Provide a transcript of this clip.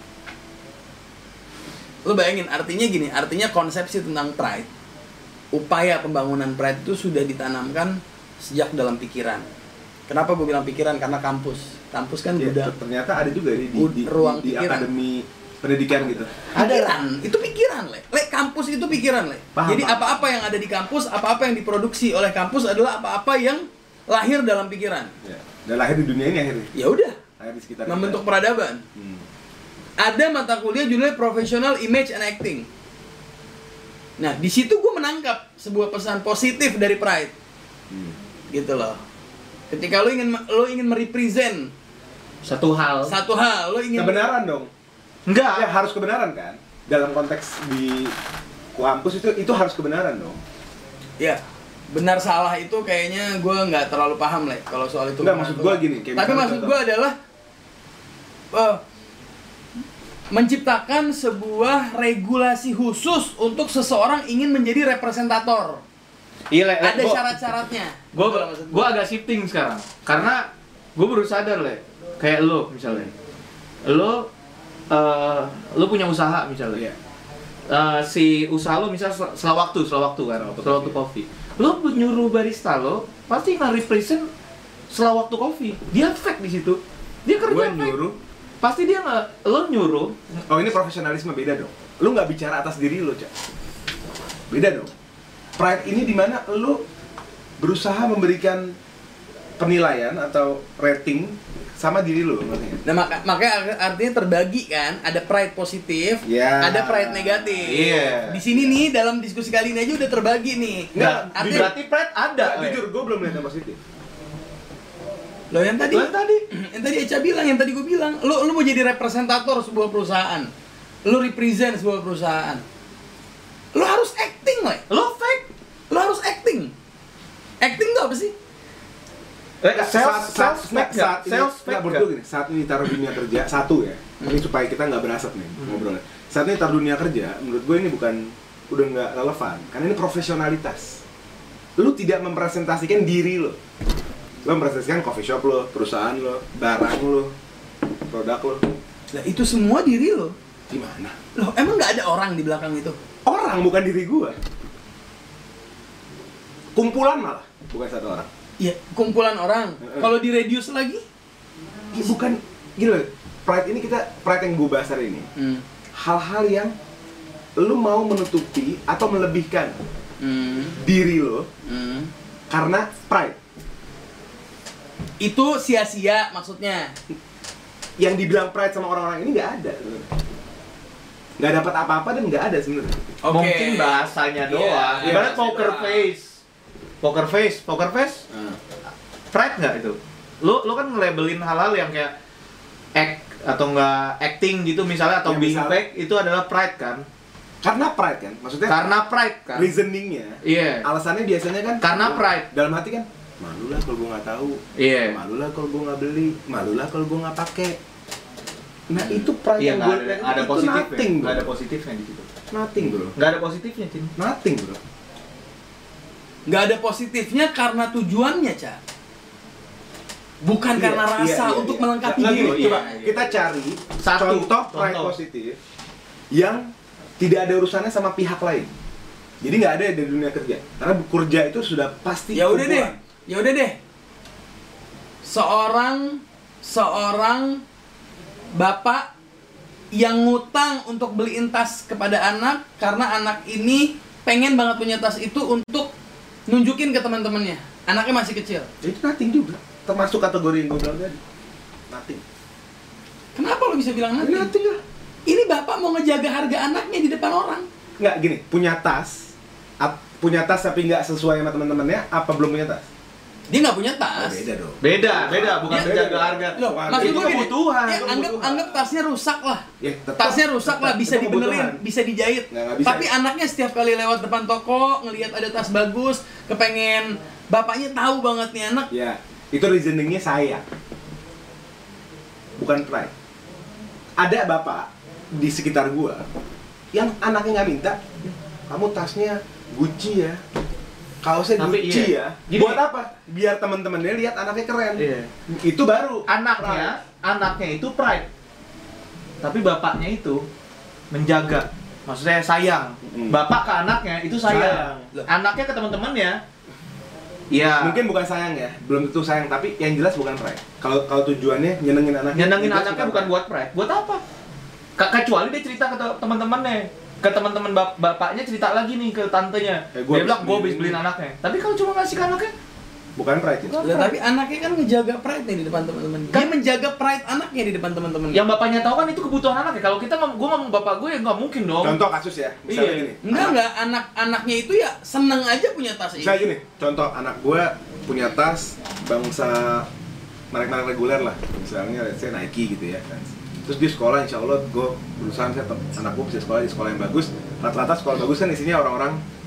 Lo bayangin, artinya gini, artinya konsepsi tentang pride. Upaya pembangunan pride itu sudah ditanamkan sejak dalam pikiran. Kenapa gue bilang pikiran? Karena kampus. Kampus kan Ya, udah ter- ternyata ada juga di di, di, Ruang di, di pikiran. akademi pendidikan gitu. pikiran itu pikiran le le kampus itu pikiran le Paham, jadi paham. apa-apa yang ada di kampus apa-apa yang diproduksi oleh kampus adalah apa-apa yang lahir dalam pikiran Ya. Dan lahir di dunia ini akhirnya. ya udah Lahir di sekitar. kita. membentuk peradaban Hmm. ada mata kuliah judulnya professional image and acting nah di situ gue menangkap sebuah pesan positif dari pride Hmm. gitu loh ketika lo ingin lo ingin merepresent Satu hal. satu hal lo ingin Kebenaran dong. Ya Enggak. harus kebenaran kan. Dalam konteks di kampus itu itu harus kebenaran dong. ya benar salah itu kayaknya gue nggak terlalu paham lah kalau soal itu Nggak, maksud gua gini, kayak tapi misalnya maksud contoh. gue adalah eh, menciptakan sebuah regulasi khusus untuk seseorang ingin menjadi representator Iya, le, le, ada gua- syarat-syaratnya Gue Itu lah maksud gue agak shifting sekarang karena gue baru sadar le kayak lo misalnya lo eh, lo punya usaha misalnya Iya. eh, si usaha lo misal sel- setelah waktu, setelah waktu kan, Setelah waktu setelah waktu kopi. Lo nyuruh barista lo pasti nge-represent setelah waktu kopi. Dia fake di situ. Dia kerja Gue fake. nyuruh. Pasti dia nggak, lo nyuruh. Oh ini profesionalisme beda dong. Lu nggak bicara atas diri lu, Cak. Beda dong. Pride ini dimana lu berusaha memberikan penilaian atau rating sama diri lu maksudnya. Nah, maka, makanya ar- artinya terbagi kan, ada pride positif, Ya. ada pride negatif. Iya. Di sini nih dalam diskusi kali ini aja udah terbagi nih. Nggak, Nah, artinya- berarti pride ada. eh. Nggak, weh. jujur, gue belum lihat yang positif. Lo yang tadi, Lo yang tadi. yang tadi Eca bilang, yang tadi gue bilang, lo lo mau jadi representator sebuah perusahaan, lo represent sebuah perusahaan, lo harus acting lah, Lo fake. lo harus acting. Acting tuh apa sih? Eh, sales, Saat- saat- sales fake nggak? saat ini- Sales nggak, fake menurut nggak? gue gini, saat ini taruh dunia kerja satu ya. Ini supaya kita nggak berasap nih ngobrolnya. Saat ini taruh dunia kerja, menurut gue ini bukan udah nggak relevan karena ini profesionalitas. Lu tidak mempresentasikan diri lo. Lo mempresentasikan coffee shop lo, perusahaan lo, barang lo, produk lo. Lah itu semua diri lo. Gimana? Loh, emang nggak ada orang di belakang itu? Orang bukan diri gue. Kumpulan malah, bukan satu orang. Ya, kumpulan orang. Heeh. Kalau di radius lagi? Ya, bukan gini loh. Pride ini kita pride yang gue bahas hari ini. Hmm. hal-hal yang lu mau menutupi atau melebihkan Hmm. diri lo Hmm. karena pride Itu sia-sia maksudnya. yang dibilang pride sama orang-orang ini nggak ada nggak dapat apa-apa dan nggak ada sebenarnya Oke. Mungkin bahasanya Iya, doang. iya, Ibarat bahasanya poker doang. face. Poker face, poker face. pride nggak itu? Lu lu kan nge-labelin halal yang kayak act atau enggak acting gitu misalnya atau Ya, being misalnya. fake itu adalah pride kan? karena pride kan maksudnya Karena pride kan. reasoningnya Iya. alasannya biasanya kan Karena pride. dalam hati kan malu lah kalau gue nggak tahu Iya. malu lah kalau gue nggak beli malu lah kalau gue nggak pakai nah itu pride Iya yang nggak gue ada, ada itu positifnya. nothing bro Nggak ada positifnya di situ. nothing bro Nggak ada positifnya, Cin. nothing bro nggak ada positifnya karena tujuannya Ca bukan Iya, Kan karena iya, rasa iya, untuk iya. melengkapi Nggak, diri gini, iya, coba iya. kita cari Satu, contoh pride contoh. positif yang tidak ada urusannya sama pihak lain jadi nggak ada di dunia kerja karena kerja itu sudah pasti ya udah deh kumpulan. ya udah deh seorang seorang bapak yang ngutang untuk beliin tas kepada anak karena anak ini pengen banget punya tas itu untuk nunjukin ke teman-temannya anaknya masih kecil Jadi itu nothing juga termasuk kategori yang gue bilang tadi nothing kenapa lo bisa bilang Ini nanti nothing lah ini bapak mau ngejaga harga anaknya di depan orang nggak gini punya tas ap- punya tas tapi nggak sesuai sama teman-temannya apa belum punya tas dia nggak punya tas dong Beda, beda, bukan Iya. menjaga harga. Loh, Warna maksud itu gue gini, kebutuhan, ya, itu anggap kebutuhan. anggap tasnya rusak lah. ya, tetap, Tasnya rusak tetap, lah, bisa itu dibenerin, kebutuhan. bisa dijahit. Nggak, nggak bisa. Tapi anaknya setiap kali lewat depan toko, ngelihat ada tas bagus, kepengen bapaknya tahu banget nih anak. ya itu reasoningnya saya bukan pride ada bapak di sekitar gua yang anaknya nggak minta kamu tasnya Gucci ya kaosnya Tapi Gucci iya. ya Gini. buat apa biar teman-temannya lihat anaknya keren Iya. itu baru Anaknya, anaknya itu pride. Tapi bapaknya itu menjaga. Maksudnya sayang. Mm. Bapak ke anaknya itu sayang. Sayang. Loh. Anaknya ke teman-temannya Iya. Pride. mungkin bukan sayang ya belum tentu sayang tapi yang jelas bukan pride kalau kalau tujuannya nyenengin anaknya nyenengin itu anaknya bukan pride. buat pride buat apa Ke- kecuali dia cerita ke te- teman-temannya ke teman-teman bap- bapaknya cerita lagi nih ke tantenya Eh, gua dia habis bilang gue beliin habis ini." beliin anaknya tapi kalau cuma ngasih ke anaknya bukan pride ya. Bukan. Lah, tapi anaknya kan ngejaga pride nih di depan teman-teman. Dia Kan- menjaga pride anaknya di depan teman-teman. yang bapaknya tahu kan itu kebutuhan anaknya kalau kita ngom- gua ngomong bapak gue ya nggak mungkin dong contoh kasus ya misalnya Iya. gini Enggak enggak anak-anaknya itu ya seneng aja punya tas ini. Misalnya gini, contoh anak gue punya tas bangsa merek-merek reguler lah Misalnya let's say Nike gitu ya kan Terus dia sekolah insya Allah gue berusaha misalnya tem- anak gue bisa sekolah di sekolah yang bagus Rata-rata sekolah bagus kan isinya orang-orang